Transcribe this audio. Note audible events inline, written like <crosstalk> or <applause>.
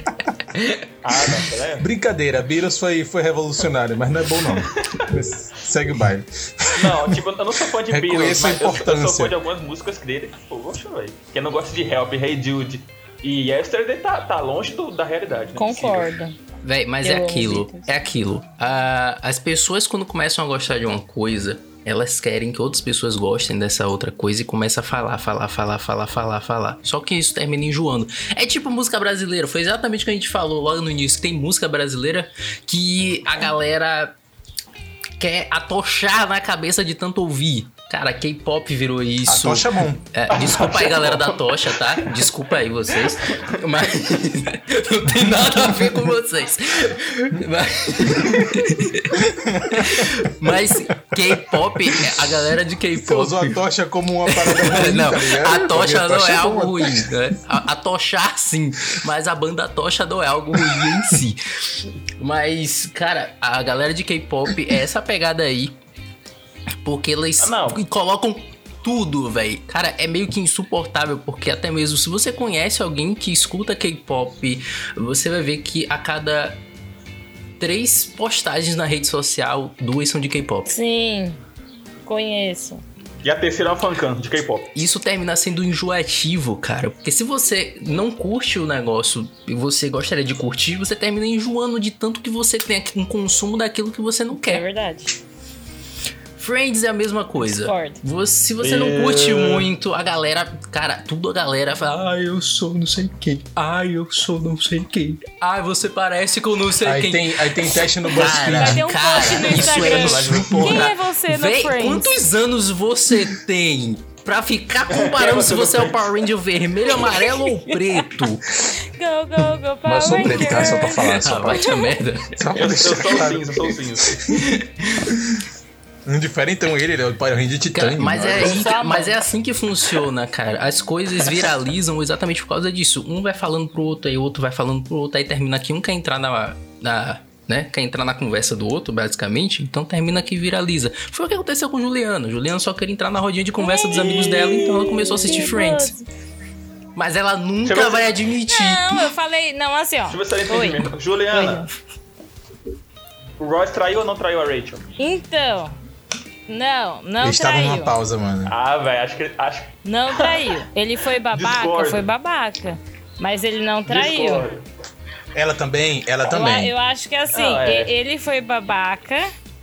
ah, não, pera aí. Brincadeira, Beatles foi, foi revolucionário, mas não é bom <laughs> não. Mas segue o baile. Não, tipo, eu não sou fã de Beatles, Reconheço a mas eu, eu sou importância. fã de algumas músicas dele. Poxa, velho. Quem não gosta de Help, Hey Jude e Yesterday tá, tá longe do- da realidade. um né? Concordo. Véi, mas Eu é amo aquilo. Beatles. É aquilo. Ah, as pessoas, quando começam a gostar de uma coisa, elas querem que outras pessoas gostem dessa outra coisa e começa a falar, falar, falar, falar, falar, falar. Só que isso termina enjoando. É tipo música brasileira. Foi exatamente o que a gente falou logo no início. Tem música brasileira que a galera quer atochar na cabeça de tanto ouvir. Cara, K-pop virou A isso. tocha é bom. É, desculpa aí, galera da tocha, tá? Desculpa aí vocês. Mas <laughs> não tem nada a ver com vocês. Mas, <laughs> mas K-pop, a galera de Você usou a K-pop. tocha como uma parada <laughs> ruim, <laughs> Não, tá ligado? a tocha Porque não é bom. algo ruim, né? A, a tochar <laughs> sim, mas a banda tocha não é algo ruim em si. Mas, cara, a galera de K-pop é essa pegada aí. Porque elas Ah, não. colocam tudo, velho. Cara, é meio que insuportável, porque até mesmo se você conhece alguém que escuta K-pop, você vai ver que a cada três postagens na rede social, duas são de K-pop. Sim, conheço. E a terceira é uma fancam de K-pop. isso termina sendo enjoativo, cara. Porque se você não curte o negócio e você gostaria de curtir, você termina enjoando de tanto que você tem aqui um consumo daquilo que você não É quer. verdade. Friends é a mesma coisa. Discordo. Você- se você não É. curte muito, a galera, cara, tudo a galera fala, ah, eu sou não sei quem, ah, eu sou não sei quem, ah, você parece com não sei Aí quem. tem, aí tem teste no Vai BuzzFeed. ter um post no Instagram. Isso é Quem insuportável. é você no Véi, Friends? quantos anos você tem pra ficar comparando se você é o Power Ranger vermelho, amarelo ou preto? Go, go, go, Power Mas eu sou preto, cara, só pra Rangers. falar. Só Ah, pra, vai te a merda. só pra Eu, eu sou deixar o claro. cinza, eu sou o cinza. Não diferentão ele, ele é o Power Ranger Cara, Titânio. mas, é mano. aí, Só a mas mão. é assim que funciona, cara. As coisas viralizam exatamente por causa disso. Um vai falando pro outro, aí o outro vai falando pro outro, aí termina que um quer entrar na. na né? Quer entrar na conversa do outro, basicamente. Então termina que viraliza. Foi o que aconteceu com Juliana. Juliana só queria entrar na rodinha de conversa dos amigos dela, então ela começou a assistir Friends. Mas ela nunca Chegou- vai admitir. Não, eu falei... Não, assim, ó. Deixa eu ver se ela Oi. entende mesmo. Juliana, o Royce traiu ou não traiu a Rachel? Então... Não, não Ele estava traiu. numa pausa, mano. Ah, velho, acho que. Acho que Não traiu. Ele foi babaca? Discordo. Foi babaca. Mas ele não traiu. discorre. Ela também, ela Eu- também. Eu, acho que assim, Ah, é. e- ele foi babaca.